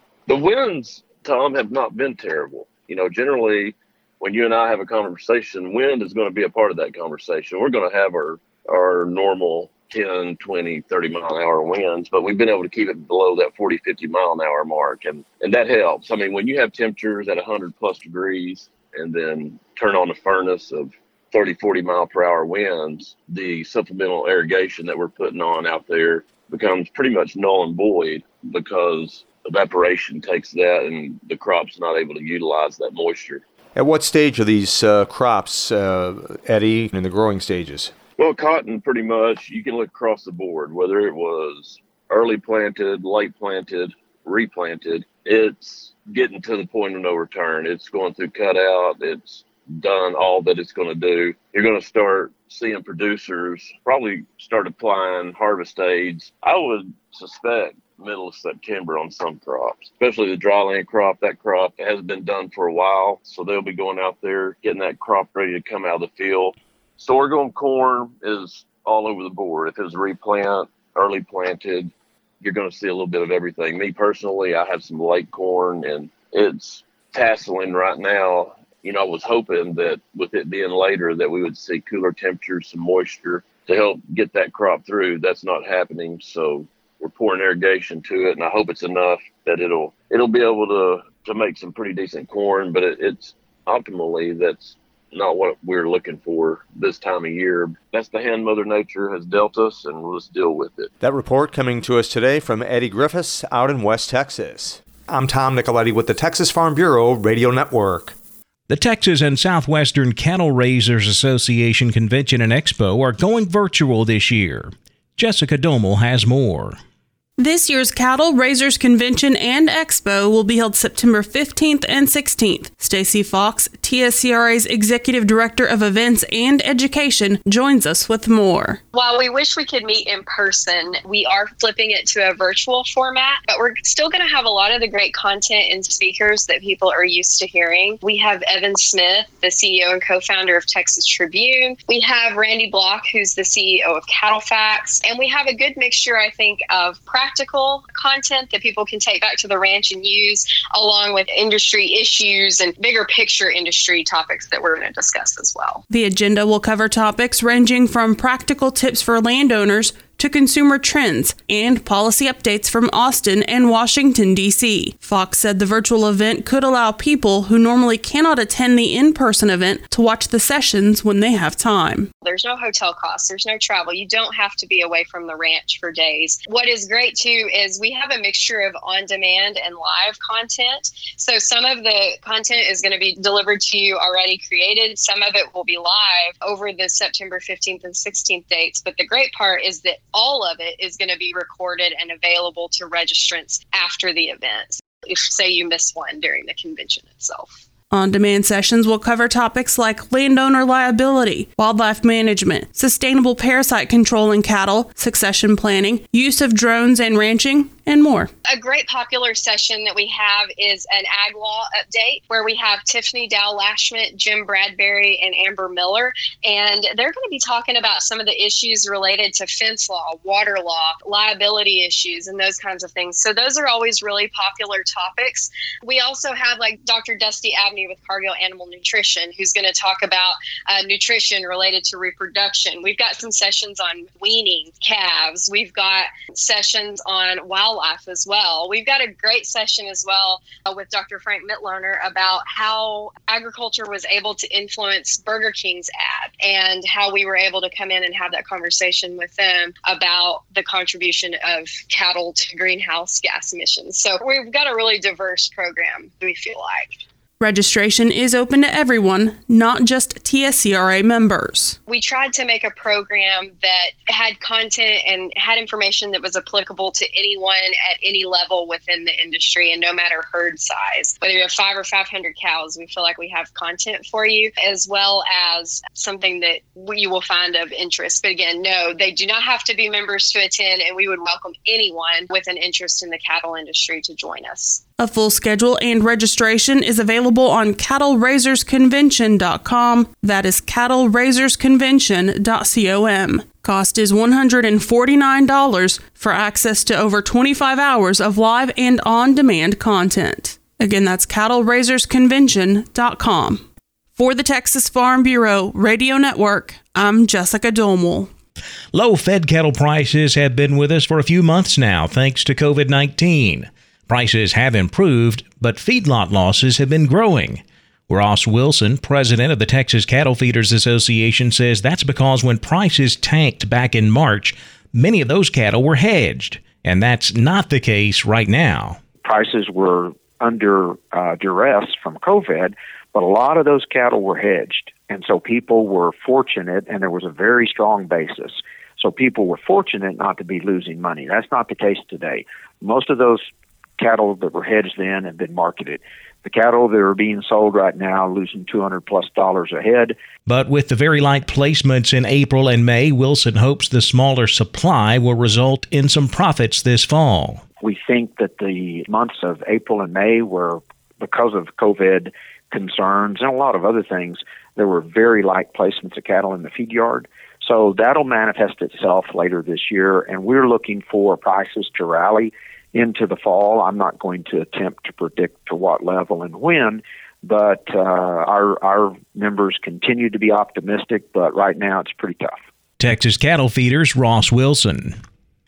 The winds, Tom, have not been terrible. You know, generally, when you and I have a conversation, wind is going to be a part of that conversation. We're going to have our our normal 10, 20, 30 mile an hour winds, but we've been able to keep it below that 40, 50 mile an hour mark. And, and that helps. I mean, when you have temperatures at 100 plus degrees and then turn on a furnace of 30, 40 mile per hour winds, the supplemental irrigation that we're putting on out there becomes pretty much null and void because evaporation takes that and the crop's not able to utilize that moisture. At what stage are these uh, crops, uh, Eddie, in the growing stages? Well, cotton, pretty much, you can look across the board, whether it was early planted, late planted, replanted, it's getting to the point of no return. It's going through cutout, it's done all that it's going to do, you're going to start seeing producers probably start applying harvest aids. I would suspect middle of September on some crops, especially the dryland crop. That crop has been done for a while, so they'll be going out there getting that crop ready to come out of the field. Sorghum corn is all over the board. If it's replant, early planted, you're going to see a little bit of everything. Me personally, I have some late corn and it's tasseling right now you know, I was hoping that with it being later that we would see cooler temperatures, some moisture to help get that crop through. That's not happening. So pouring irrigation to it, and I hope it's enough that it'll it'll be able to to make some pretty decent corn. But it, it's optimally that's not what we're looking for this time of year. That's the hand Mother Nature has dealt us, and we'll just deal with it. That report coming to us today from Eddie Griffiths out in West Texas. I'm Tom Nicoletti with the Texas Farm Bureau Radio Network. The Texas and Southwestern Cattle Raisers Association Convention and Expo are going virtual this year. Jessica Domel has more. This year's Cattle Raisers Convention and Expo will be held September 15th and 16th. Stacy Fox, TSCRA's Executive Director of Events and Education, joins us with more. While we wish we could meet in person, we are flipping it to a virtual format, but we're still going to have a lot of the great content and speakers that people are used to hearing. We have Evan Smith, the CEO and co founder of Texas Tribune. We have Randy Blach, who's the CEO of CattleFax. And we have a good mixture, I think, of practical content that people can take back to the ranch and use, along with industry issues and bigger picture industry topics that we're going to discuss as well. The agenda will cover topics ranging from practical tips for landowners to consumer trends and policy updates from Austin and Washington, D.C. Fox said the virtual event could allow people who normally cannot attend the in person event to watch the sessions when they have time. There's no hotel costs, there's no travel. You don't have to be away from the ranch for days. What is great too is we have a mixture of on demand and live content. So some of the content is going to be delivered to you already created, some of it will be live over the September 15th and 16th dates. But the great part is that all of it is going to be recorded and available to registrants after the event. If, say, you miss one during the convention itself. On demand sessions will cover topics like landowner liability, wildlife management, sustainable parasite control in cattle, succession planning, use of drones and ranching, and more. A great popular session that we have is an ag law update where we have Tiffany Dowell Lashmet, Jim Bradbury, and Amber Miller. And they're going to be talking about some of the issues related to fence law, water law, liability issues, and those kinds of things. So those are always really popular topics. We also have like Dr. Dusty With Cargill Animal Nutrition, who's going to talk about uh, nutrition related to reproduction. We've got some sessions on weaning calves. We've got sessions on wildlife as well. We've got a great session as well uh, with Dr. Frank Mitloehner about how agriculture was able to influence Burger King's ad and how we were able to come in and have that conversation with them about the contribution of cattle to greenhouse gas emissions. So we've got a really diverse program, we feel like. Registration is open to everyone, not just TSCRA members. We tried to make a program that had content and had information that was applicable to anyone at any level within the industry and no matter herd size. Whether you have five or 500 cows, we feel like we have content for you as well as something that you will find of interest. But again, no, they do not have to be members to attend, and we would welcome anyone with an interest in the cattle industry to join us. A full schedule and registration is available on cattleraisers.convention.com. That is cattleraisers.convention.com. Cost is $149 for access to over 25 hours of live and on demand content. Again, that's cattleraisers.convention.com. For the Texas Farm Bureau Radio Network, I'm Jessica Domel. Low fed cattle prices have been with us for a few months now, thanks to COVID 19. Prices have improved, but feedlot losses have been growing. Ross Wilson, president of the Texas Cattle Feeders Association, says that's because when prices tanked back in March, many of those cattle were hedged, and that's not the case right now. Prices were under uh, duress from COVID, but a lot of those cattle were hedged. And so people were fortunate, and there was a very strong basis. So people were fortunate not to be losing money. That's not the case today. Most of those cattle that were hedged then have been marketed. The cattle that are being sold right now losing 200 plus dollars a head. But with the very light placements in April and May, Wilson hopes the smaller supply will result in some profits this fall. We think that the months of April and May were because of COVID concerns and a lot of other things, there were very light placements of cattle in the feed yard. So that'll manifest itself later this year, and we're looking for prices to rally into the fall. I'm not going to attempt to predict to what level and when, but uh, our our members continue to be optimistic. But right now, it's pretty tough. Texas cattle feeders Ross Wilson.